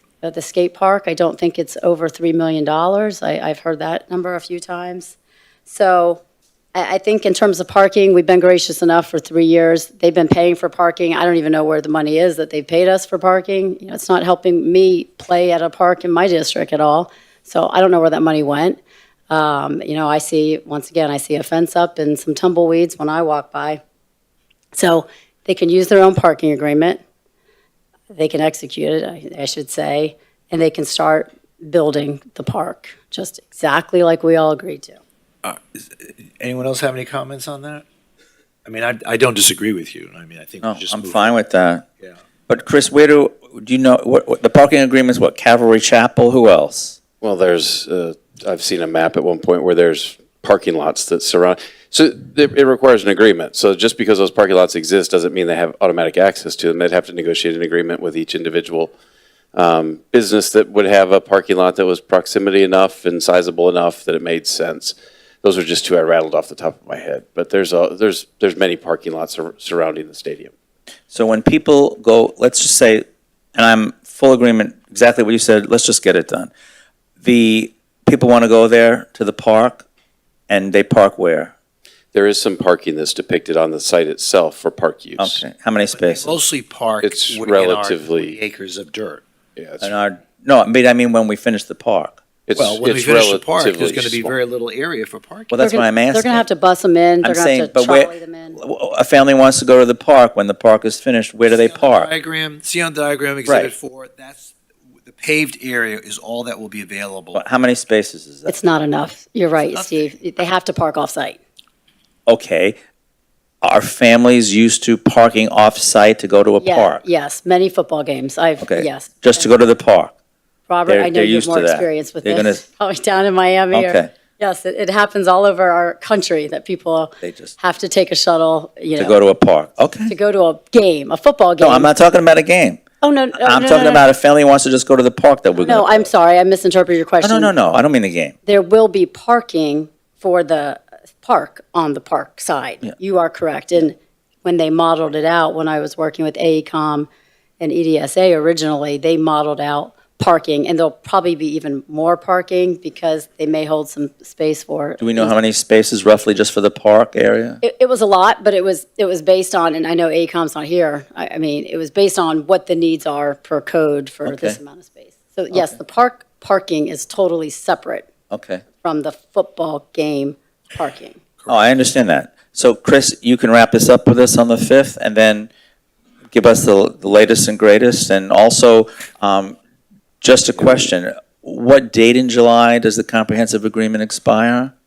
At the skate park, I don't think it's over $3 million. I, I've heard that number a few times. So I, I think in terms of parking, we've been gracious enough for three years. They've been paying for parking. I don't even know where the money is that they've paid us for parking. You know, it's not helping me play at a park in my district at all. So I don't know where that money went. Um, you know, I see, once again, I see a fence up and some tumbleweeds when I walk by. So they can use their own parking agreement. They can execute it, I- I should say, and they can start building the park, just exactly like we all agreed to. Anyone else have any comments on that? I mean, I, I don't disagree with you. I mean, I think we No, just. I'm move fine on. with that. Yeah. But Chris, where do, do you know, what, what, the parking agreement's what, Calvary Chapel, who else? Well, there's, uh, I've seen a map at one point where there's parking lots that surround, so it it requires an agreement. So just because those parking lots exist doesn't mean they have automatic access to them. They'd have to negotiate an agreement with each individual um, business that would have a parking lot that was proximity enough and sizable enough that it made sense. Those are just two I rattled off the top of my head, but there's, a- there's, there's many parking lots sur- surrounding the stadium. So when people go, let's just say, and I'm full agreement, exactly what you said, let's just get it done. The, people want to go there to the park, and they park where? There is some parking that's depicted on the site itself for park use. Okay, how many spaces? Mostly park. It's w- in our relatively- 40 Acres of dirt. Yeah, it's- And our, no, I mean, I mean when we finish the park. it's- Well, when we it's finish the park, there's relatively going to be small. very little area for parking. Well, that's They're what gonna- I'm asking. They're going to have to bus them in, they're going I'm to saying, have to but where, trolley them in. a family wants to go to the park, when the park is finished, where do they See on the park? Diagram, see on diagram exhibit Right. four, that's, the paved area is all that will be available. How many spaces is that? It's not enough. You're right, enough. Steve. They have to park off-site. okay, are families used to parking off-site to go to a Yeah, park? Yes, many football games. I've, Okay, yes. Just to go to the park? Robert, They're- I know they're you have used more to that. experience with They're this, probably down in Miami. or- Okay. Yes, it, it happens all over our country that people They just- have to take a shuttle, you know. To go to a park? Okay. to go to a game, a football game. No, I'm not talking about a game. Oh, no, no, no, I'm no, talking no, about a family wants to just go to the park that we're No, gonna. No, I'm sorry, I misinterpreted your No, question. no, no, no, I don't mean the game. There will be parking for the park on the park side. You are correct. And when they modeled it out, when I was working with E AECom and E EDSA originally, they modeled out parking, and there'll probably be even more parking because they may hold some space for. Do we know how many spaces roughly just for the park area? It, it was a lot, but it was, it was based on, and I know E AECom's not here, I, I mean, it was based on what the needs are per code for this Okay. amount of space. So yes, the park, parking is totally separate Okay. from the football game parking. Oh, I understand that. So Chris, you can wrap this up with us on the 5th and then give us the the latest and greatest. And also, um, just a question, what date in July does the comprehensive agreement expire?